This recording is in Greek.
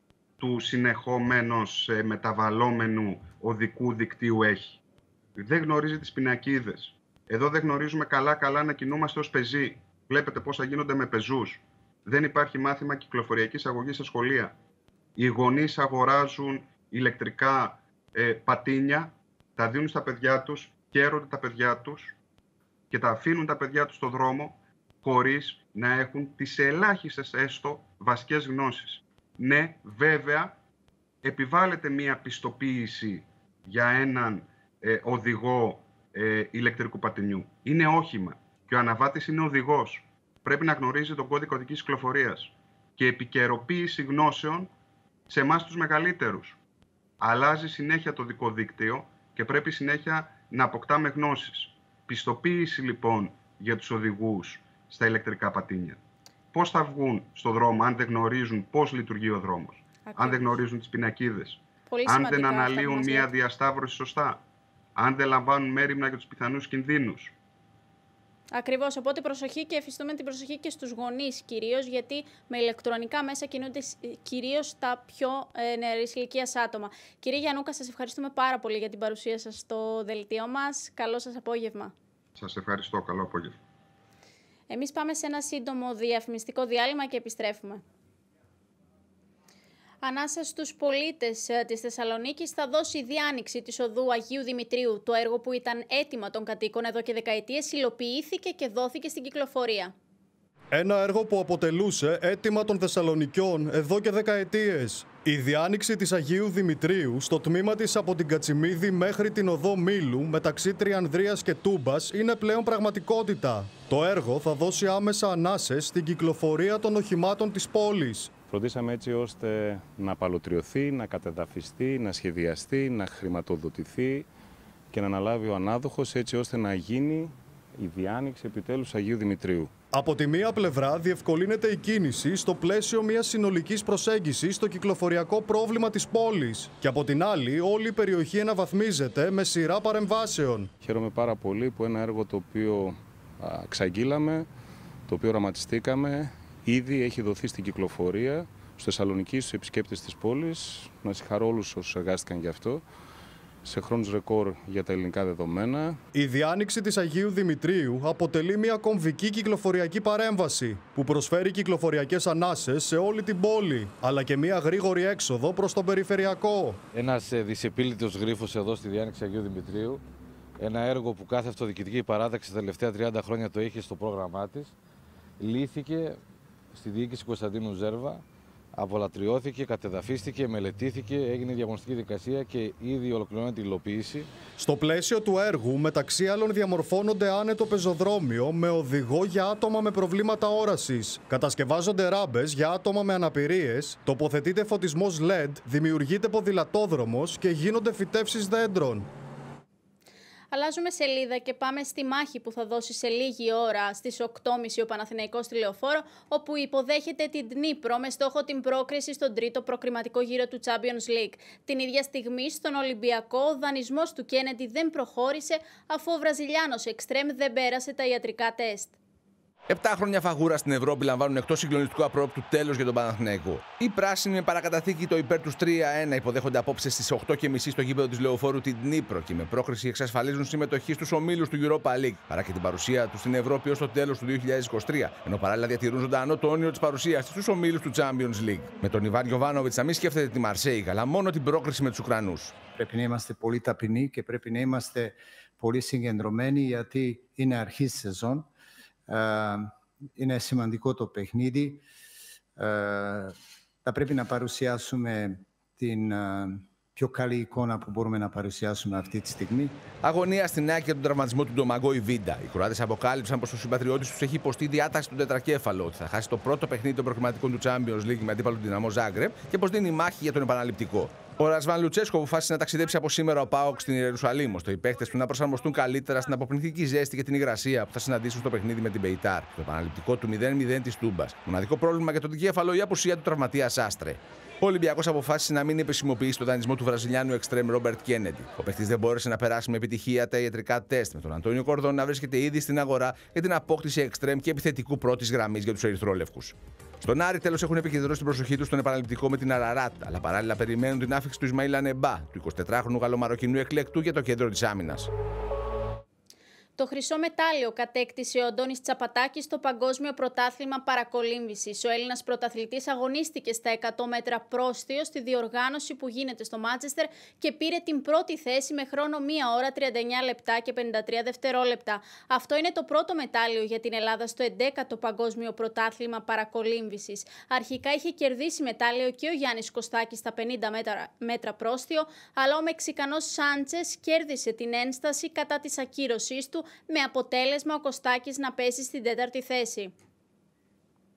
του συνεχόμενος ε, μεταβαλλόμενου οδικού δικτύου έχει. Δεν γνωρίζει τις πινακίδες. Εδώ δεν γνωρίζουμε καλά-καλά να κινούμαστε ως πεζοί. Βλέπετε πόσα γίνονται με πεζούς. Δεν υπάρχει μάθημα κυκλοφοριακής αγωγής στα σχολεία. Οι γονείς αγοράζουν ηλεκτρικά ε, πατίνια, τα δίνουν στα παιδιά τους, καίρονται τα παιδιά τους και τα αφήνουν τα παιδιά τους στο δρόμο χωρίς να έχουν τις ελάχιστες έστω βασικές γνώσεις. Ναι, βέβαια, επιβάλλεται μία πιστοποίηση για έναν ε, οδηγό ε, ηλεκτρικού πατινιού. Είναι όχημα και ο αναβάτης είναι οδηγός. Πρέπει να γνωρίζει τον κώδικα οδικής κυκλοφορίας και επικαιροποίηση γνώσεων σε εμάς τους μεγαλύτερους. Αλλάζει συνέχεια το δικό δίκτυο και πρέπει συνέχεια να αποκτάμε γνώσεις. Πιστοποίηση λοιπόν για τους οδηγούς στα ηλεκτρικά πατίνια. Πώς θα βγουν στο δρόμο αν δεν γνωρίζουν πώς λειτουργεί ο δρόμος, αν δεν γνωρίζουν τις πινακίδες, αν δεν αναλύουν μία διασταύρωση σωστά, αν δεν λαμβάνουν μέρημνα για τους πιθανούς κινδύνους. Ακριβώς, οπότε προσοχή και εφιστούμε την προσοχή και στους γονείς κυρίως, γιατί με ηλεκτρονικά μέσα κινούνται κυρίως τα πιο ε, νεαρής ηλικίας άτομα. Κύριε Γιαννούκα, σας ευχαριστούμε πάρα πολύ για την παρουσία σας στο δελτίο μας. Καλό σας απόγευμα. Σας ευχαριστώ. Καλό απόγευμα. Εμείς πάμε σε ένα σύντομο διαφημιστικό διάλειμμα και επιστρέφουμε. Ανάσα στους πολίτες ε, της Θεσσαλονίκης θα δώσει η διάνοιξη της οδού Αγίου Δημητρίου. Το έργο που ήταν έτοιμα των κατοίκων εδώ και δεκαετίες υλοποιήθηκε και δόθηκε στην κυκλοφορία. Ένα έργο που αποτελούσε έτοιμα των Θεσσαλονικιών εδώ και δεκαετίες. Η διάνοιξη της Αγίου Δημητρίου στο τμήμα της από την Κατσιμίδη μέχρι την οδό Μήλου μεταξύ Τριανδρίας και Τούμπας είναι πλέον πραγματικότητα. Το έργο θα δώσει άμεσα ανάσες στην κυκλοφορία των οχημάτων της πόλης. Φροντίσαμε έτσι ώστε να παλωτριωθεί, να κατεδαφιστεί, να σχεδιαστεί, να χρηματοδοτηθεί και να αναλάβει ο ανάδοχος έτσι ώστε να γίνει η διάνοιξη επιτέλους Αγίου Δημητρίου. Από τη μία πλευρά διευκολύνεται η κίνηση στο πλαίσιο μιας συνολικής προσέγγισης στο κυκλοφοριακό πρόβλημα της πόλης και από την άλλη όλη η περιοχή αναβαθμίζεται με σειρά παρεμβάσεων. Χαίρομαι πάρα πολύ που ένα έργο το οποίο ξαγγείλαμε, το οποίο οραματιστήκαμε, ήδη έχει δοθεί στην κυκλοφορία στο Θεσσαλονίκη στους επισκέπτες της πόλης. Να συγχαρώ όλους όσους εργάστηκαν γι' αυτό σε χρόνους ρεκόρ για τα ελληνικά δεδομένα. Η διάνοιξη της Αγίου Δημητρίου αποτελεί μια κομβική κυκλοφοριακή παρέμβαση που προσφέρει κυκλοφοριακές ανάσες σε όλη την πόλη, αλλά και μια γρήγορη έξοδο προς τον περιφερειακό. Ένας ε, δυσεπίλητος γρίφος εδώ στη διάνοιξη Αγίου Δημητρίου, ένα έργο που κάθε αυτοδιοικητική παράταξη τα τελευταία 30 χρόνια το είχε στο πρόγραμμά της, λύθηκε στη διοίκηση Κωνσταντίνου Ζέρβα απολατριώθηκε, κατεδαφίστηκε, μελετήθηκε, έγινε διαγωνιστική δικασία και ήδη ολοκληρώνεται η υλοποίηση. Στο πλαίσιο του έργου, μεταξύ άλλων, διαμορφώνονται άνετο πεζοδρόμιο με οδηγό για άτομα με προβλήματα όρασης. Κατασκευάζονται ράμπες για άτομα με αναπηρίες, τοποθετείται φωτισμός LED, δημιουργείται ποδηλατόδρομος και γίνονται φυτεύσει δέντρων. Αλλάζουμε σελίδα και πάμε στη μάχη που θα δώσει σε λίγη ώρα στις 8.30 ο Παναθηναϊκός στη Λεωφόρο, όπου υποδέχεται την Τνίπρο με στόχο την πρόκριση στον τρίτο προκριματικό γύρο του Champions League. Την ίδια στιγμή στον Ολυμπιακό, ο δανεισμός του Κέννετι δεν προχώρησε, αφού ο Βραζιλιάνος Εκστρέμ δεν πέρασε τα ιατρικά τεστ. Επτά χρόνια φαγούρα στην Ευρώπη λαμβάνουν εκτός συγκλονιστικού απρόπτου τέλος για τον Παναθηναϊκό. Οι πράσινοι με παρακαταθήκη το υπέρ τους 3-1 υποδέχονται απόψε στις 8.30 στο γήπεδο της Λεωφόρου την Νύπρο και με πρόκριση εξασφαλίζουν συμμετοχή στους ομίλους του Europa League παρά και την παρουσία τους στην Ευρώπη ως το τέλος του 2023. Ενώ παράλληλα διατηρούν ζωντανό το όνειρο της παρουσίας στους ομίλους του Champions League. Με τον Ιβάν Γιοβάνοβιτ να μην σκέφτεται τη Μαρσέη, αλλά μόνο την πρόκριση με τους Ουκρανούς. Πρέπει να είμαστε πολύ ταπεινοί και πρέπει να είμαστε πολύ συγκεντρωμένοι γιατί είναι αρχή σεζόν. Ε, είναι σημαντικό το παιχνίδι. Ε, θα πρέπει να παρουσιάσουμε την ε, πιο καλή εικόνα που μπορούμε να παρουσιάσουμε αυτή τη στιγμή. Αγωνία στην άκρη για τον τραυματισμό του Ντομαγκό Ιβίντα. Οι Κροάτες αποκάλυψαν πως ο συμπατριώτης τους έχει υποστεί διάταξη του τετρακέφαλο, ότι θα χάσει το πρώτο παιχνίδι των προκριματικών του Champions League με αντίπαλο την Δυναμό Ζάγκρεπ και πως δίνει μάχη για τον επαναληπτικό. Ο Ρασβάν Λουτσέσκο αποφάσισε να ταξιδέψει από σήμερα ο Πάοκ στην Ιερουσαλήμ, ώστε οι παίχτε του να προσαρμοστούν καλύτερα στην αποπνητική ζέστη και την υγρασία που θα συναντήσουν στο παιχνίδι με την Πεϊτάρ. Το επαναληπτικό του 0-0 της Τούμπας. Μοναδικό πρόβλημα για τον δικέφαλο η απουσία του τραυματίας Άστρε. Ο Ολυμπιακός αποφάσισε να μην επισημοποιήσει το δανεισμό του Βραζιλιάνου εξτρέμ Ρόμπερτ Κέννεντι. Ο παίχτη δεν μπόρεσε να περάσει με επιτυχία τα ιατρικά τεστ, με τον Αντώνιο Κορδόν να βρίσκεται ήδη στην αγορά για την απόκτηση εξτρέμ και επιθετικού πρώτης γραμμής για τους Ερυθρόλευκους. Στον Άρη τέλος έχουν επικεντρώσει την προσοχή τους στον επαναληπτικό με την Αραράτ, αλλά παράλληλα περιμένουν την άφηξη του Ισμαήλ Ανεμπά, του 24χρονου γαλλομαροκινού εκλεκτού για το κέντρο της άμυνας. Το χρυσό μετάλλιο κατέκτησε ο Αντώνης Τσαπατάκης στο Παγκόσμιο Πρωτάθλημα Παρακολύμβησης. Ο Έλληνας πρωταθλητής αγωνίστηκε στα 100 μέτρα πρόστιο στη διοργάνωση που γίνεται στο Μάτσεστερ και πήρε την πρώτη θέση με χρόνο 1 ώρα 39 λεπτά και 53 δευτερόλεπτα. Αυτό είναι το πρώτο μετάλλιο για την Ελλάδα στο 11ο Παγκόσμιο Πρωτάθλημα Παρακολύμβησης. Αρχικά είχε κερδίσει μετάλλιο και ο Γιάννης Κωστάκης στα 50 μέτρα, μέτρα πρόστιο, αλλά ο Μεξικανός Σάντσες κέρδισε την ένσταση κατά της ακύρωσής του με αποτέλεσμα ο Κωστάκης να πέσει στην τέταρτη θέση.